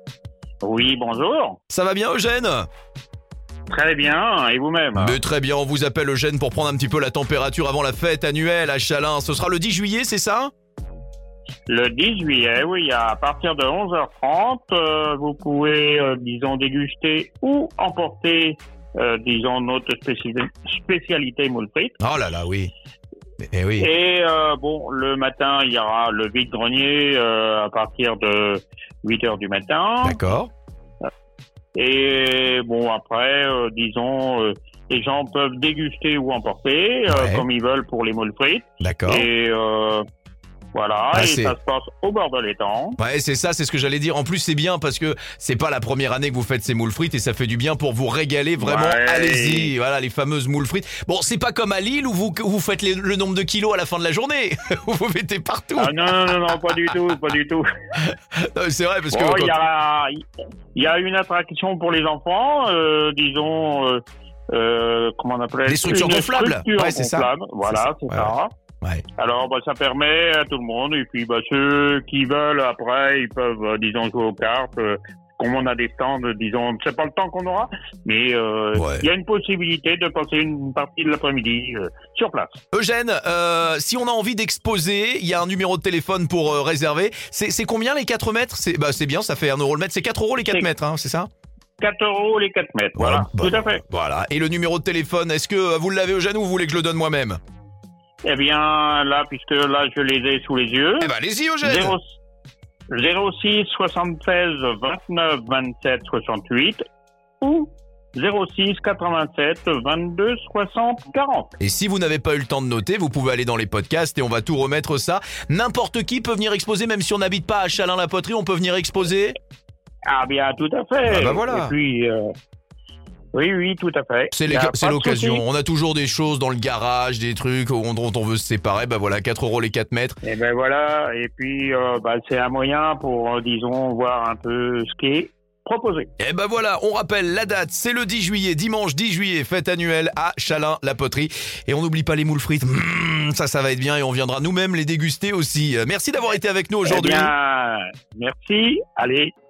Oui, bonjour. Ça va bien Eugène Très bien, et vous-même Mais très bien, on vous appelle Eugène pour prendre un petit peu la température avant la fête annuelle à Chalin. Ce sera le 10 juillet, c'est ça Le 10 juillet, oui, à partir de 11h30, euh, vous pouvez, euh, disons, déguster ou emporter, euh, disons, notre spéciali- spécialité moule frite. Oh là là, oui. Eh oui. Et euh, bon, le matin, il y aura le vide-grenier euh, à partir de 8h du matin. D'accord. Et bon, après, euh, disons, euh, les gens peuvent déguster ou emporter, euh, Ouais. comme ils veulent pour les moules frites. D'accord. Et euh, voilà, Ah, et c'est- Oh. ça se passe au bord de l'étang. Ouais, c'est ça, c'est ce que j'allais dire. En plus, c'est bien parce que c'est pas la première année que vous faites ces moules frites et ça fait du bien pour vous régaler vraiment. Ouais. Allez-y, voilà les fameuses moules frites. Bon, c'est pas comme à Lille où vous, où vous faites les- le nombre de kilos à la fin de la journée, où vous mettez partout. Ah, non, non, non, non, pas du tout, pas du tout. Non, mais C'est vrai parce que Bon, quand- il y, a, il y a une attraction pour les enfants, euh, disons, euh, euh, comment on appelle Les structures Une gonflables. structure Ouais, c'est ça. gonflable, Voilà, C'est c'est ça. ça. Ouais, ouais. Alors, bah, ça permet à tout le monde, et puis bah, ceux qui veulent, après, ils peuvent, euh, disons, jouer aux cartes. euh, comme on a des stands, disons, c'est pas le temps qu'on aura, mais euh, il Ouais. y a une possibilité de passer une partie de l'après-midi euh, sur place. Eugène, euh, si on a envie d'exposer, il y a un numéro de téléphone pour euh, réserver. C'est c'est combien les 4 mètres C'est bah, c'est bien, ça fait 1 euro le mètre. C'est 4 euros les 4 C'est- mètres, hein, c'est ça 4 euros les 4 mètres, voilà, Ouais, tout bah, à fait. Voilà. Et le numéro de téléphone, est-ce que euh, vous l'avez Eugène ou vous voulez que je le donne moi-même Eh bien, là, puisque là, je les ai sous les yeux. Eh ben allez-y Eugène 0 06 76 29 27 68 ou 06 87 22 60 40. Et si vous n'avez pas eu le temps de noter, vous pouvez aller dans les podcasts et on va tout remettre ça. N'importe qui peut venir exposer, même si on n'habite pas à Chalin-la-Poterie, on peut venir exposer. Ah bien, tout à fait. Ah bah voilà. Et puis, euh, oui, oui, tout à fait. C'est Y les- a c'est pas de l'occasion. souci. On a toujours des choses dans le garage, des trucs dont dont on veut se séparer. Bah voilà, 4 euros les 4 mètres. Et ben voilà, et puis euh, bah, c'est un moyen pour, euh, disons, voir un peu ce qui est proposé. Et ben voilà, on rappelle la date, c'est le 10 juillet, dimanche 10 juillet, fête annuelle à Chalin-la-Poterie. Et on n'oublie pas les moules frites. Mmh, ça, ça va être bien et on viendra nous-mêmes les déguster aussi. Euh, Merci d'avoir été avec nous aujourd'hui. Eh bien, merci. Allez.